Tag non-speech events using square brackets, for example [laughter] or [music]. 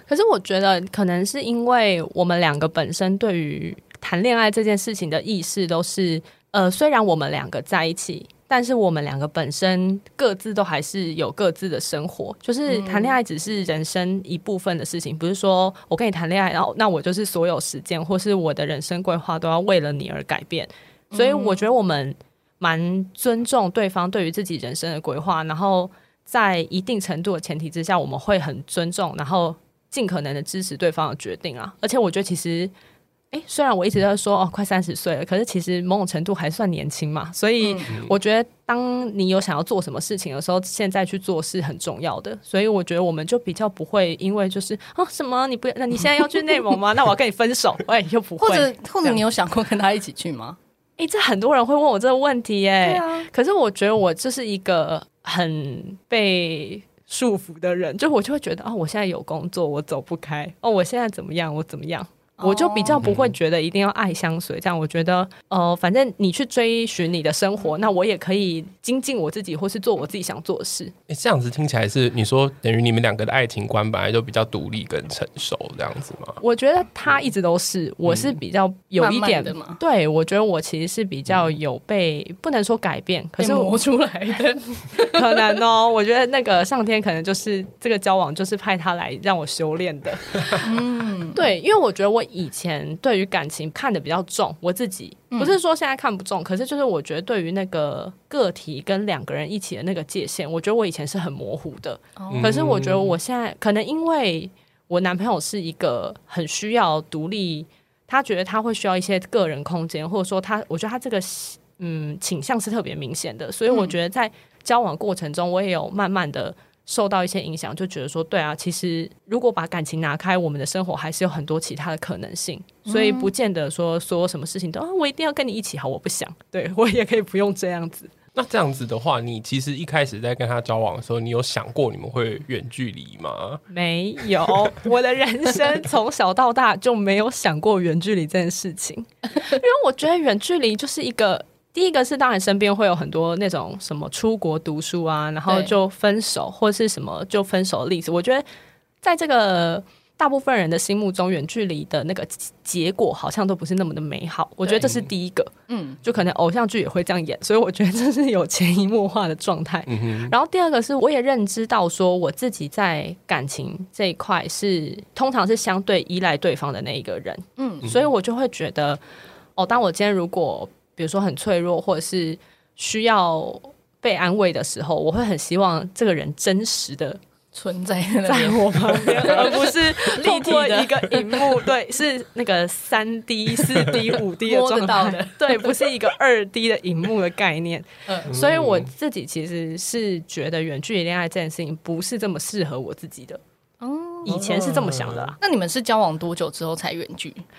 可是我觉得可能是因为我们两个本身对于谈恋爱这件事情的意识都是，呃，虽然我们两个在一起。但是我们两个本身各自都还是有各自的生活，就是谈恋爱只是人生一部分的事情，不是说我跟你谈恋爱，然后那我就是所有时间或是我的人生规划都要为了你而改变。嗯所以我觉得我们蛮尊重对方对于自己人生的规划，然后在一定程度的前提之下，我们会很尊重，然后尽可能的支持对方的决定啊。而且我觉得其实，诶，虽然我一直在说哦，快三十岁了，可是其实某种程度还算年轻嘛。所以嗯我觉得，当你有想要做什么事情的时候，现在去做是很重要的。所以我觉得我们就比较不会因为就是啊什么你不那你现在要去内蒙吗？那我 [laughs] 要跟你分手，哎、又不会。或者或这者样你有想过跟他一起去吗？哎、这很多人会问我这个问题耶、啊，可是我觉得我就是一个很被束缚的人，就我就会觉得啊、我现在有工作，我走不开；哦，我现在怎么样，我怎么样。我就比较不会觉得一定要爱相随，这样我觉得，呃，反正你去追寻你的生嗯活，那我也可以精进我自己，或是做我自己想做的事。诶这样子听起来是你说等于你们两个的爱情观本来就比较独立跟成熟这样子吗？我觉得他一直都是，我是比较有一点，嗯慢慢地嘛对我觉得我其实是比较有被，不能说改变，被可是我磨出来的， [laughs] 可能哦，我觉得那个上天可能就是这个交往，就是派他来让我修炼的。嗯，对，因为我觉得我以前对于感情看得比较重，我自己不是说现在看不重，可是就是我觉得对于那个个体跟两个人一起的那个界限，我觉得我以前是很模糊的。可是我觉得我现在可能因为我男朋友是一个很需要独立，他觉得他会需要一些个人空间，或者说他，我觉得他这个嗯倾向是特别明显的，所以我觉得在交往过程中，我也有慢慢的。受到一些影响，就觉得说，对啊，其实如果把感情拿开，我们的生活还是有很多其他的可能性，所以不见得说所有什么事情都啊，我一定要跟你一起，好，我不想，对我也可以不用这样子。那这样子的话，你其实一开始在跟他交往的时候，你有想过你们会远距离吗？没有，我的人生从小到大就没有想过远距离这件事情，因为我觉得远距离就是一个。第一个是，当然身边会有很多那种什么出国读书啊，然后对就分手或是什么就分手的例子。我觉得在这个大部分人的心目中，远距离的那个结果好像都不是那么的美好。我觉得这是第一个，嗯，就可能偶像剧也会这样演，所以我觉得这是有潜移默化的状态。嗯哼，然后第二个是，我也认知到说我自己在感情这一块是通常是相对依赖对方的那一个人，嗯，所以我就会觉得，哦，当我今天如果比如说很脆弱，或者是需要被安慰的时候，我会很希望这个人真实的 [laughs] 存在的在我旁边， [laughs] 而不是透过立一个荧幕，对，是那个三 D、四 D、[laughs] 五 D 的摸得状到态，的对，不是一个二 D 的荧幕的概念。嗯所以我自己其实是觉得远距离恋爱这件事情不是这么适合我自己的。哦以前是这么想的啦，啊那你们是交往多久之后才远距？